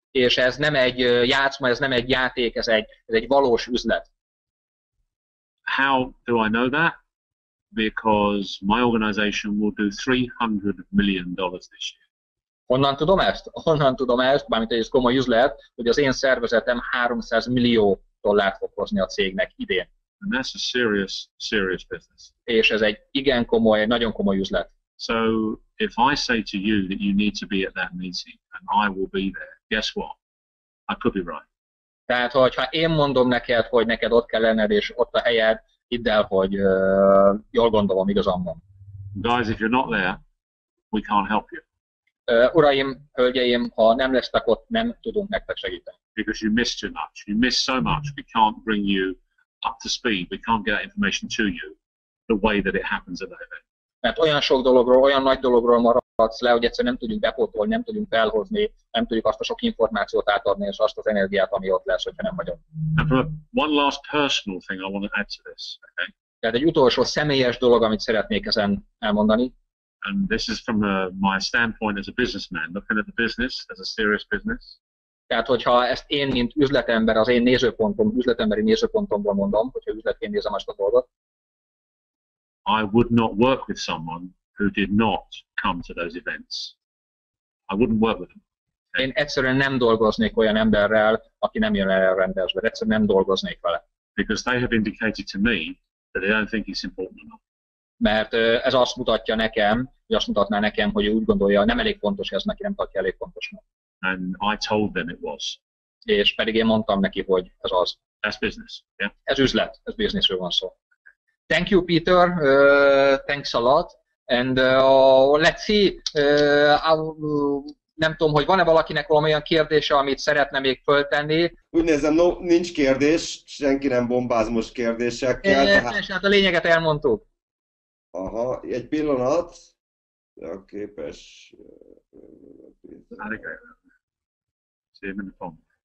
És ez nem egy játszma, ez nem egy játék, ez egy, ez egy valós üzlet. How do I know that? Because my organization will do $300 million this year. Honnan tudom ezt? Honnan tudom ezt, bármint egy komoly üzlet, hogy az én szervezetem 300 millió dollárt fog hozni a cégnek idén. And that's a serious, serious business. És ez egy igen komoly, nagyon komoly üzlet. So if I say to you that you need to be at that meeting and I will be there, guess what? I could be right. Tehát, hogyha én mondom neked, hogy neked ott kell lenned, és ott a helyed, hidd el, hogy uh, jól gondolom, igazam van. Guys, if you're not there, we can't help you uraim, hölgyeim, ha nem lesztek ott, nem tudunk nektek segíteni. because you miss too much. You miss so much. We can't bring you up to speed. We can't get that information to you the way that it happens at that event. Mert olyan sok dologról, olyan nagy dologról maradsz le, hogy egyszerűen nem tudjuk bepótolni, nem tudjuk felhozni, nem tudjuk azt a sok információt átadni, és azt az energiát, ami ott lesz, hogyha nem vagyok. And for one last personal thing I want to add to this, okay? Tehát egy utolsó személyes dolog, amit szeretnék ezen elmondani, And this is from uh, my standpoint as a businessman, looking at the business as a serious business. Tehát, hogyha ezt én, mint üzletember, az én nézőpontom, üzletemberi nézőpontomból mondom, hogyha üzletként nézem ezt a dolgot, I would not work with someone who did not come to those events. I wouldn't work with them. Én egyszerűen nem dolgoznék olyan emberrel, aki nem jön el rendezve. Egyszerűen nem dolgoznék vele. Because they have indicated to me that they don't think it's important enough. Mert ez azt mutatja nekem, hogy azt mutatná nekem, hogy ő úgy gondolja, nem elég fontos ez neki, nem tartja elég fontosnak. And I told them it was. És pedig én mondtam neki, hogy ez az. That's business. Yeah. Ez üzlet, ez bizniszről van szó. Thank you, Peter. Uh, thanks a lot. And uh, let's see, uh, nem tudom, hogy van-e valakinek valamilyen kérdése, amit szeretne még föltenni. Úgy nézem, no, nincs kérdés, senki nem bombáz most kérdésekkel. E, tehát... hát a lényeget elmondtuk. Aha, egy pillanat. Ja, képes...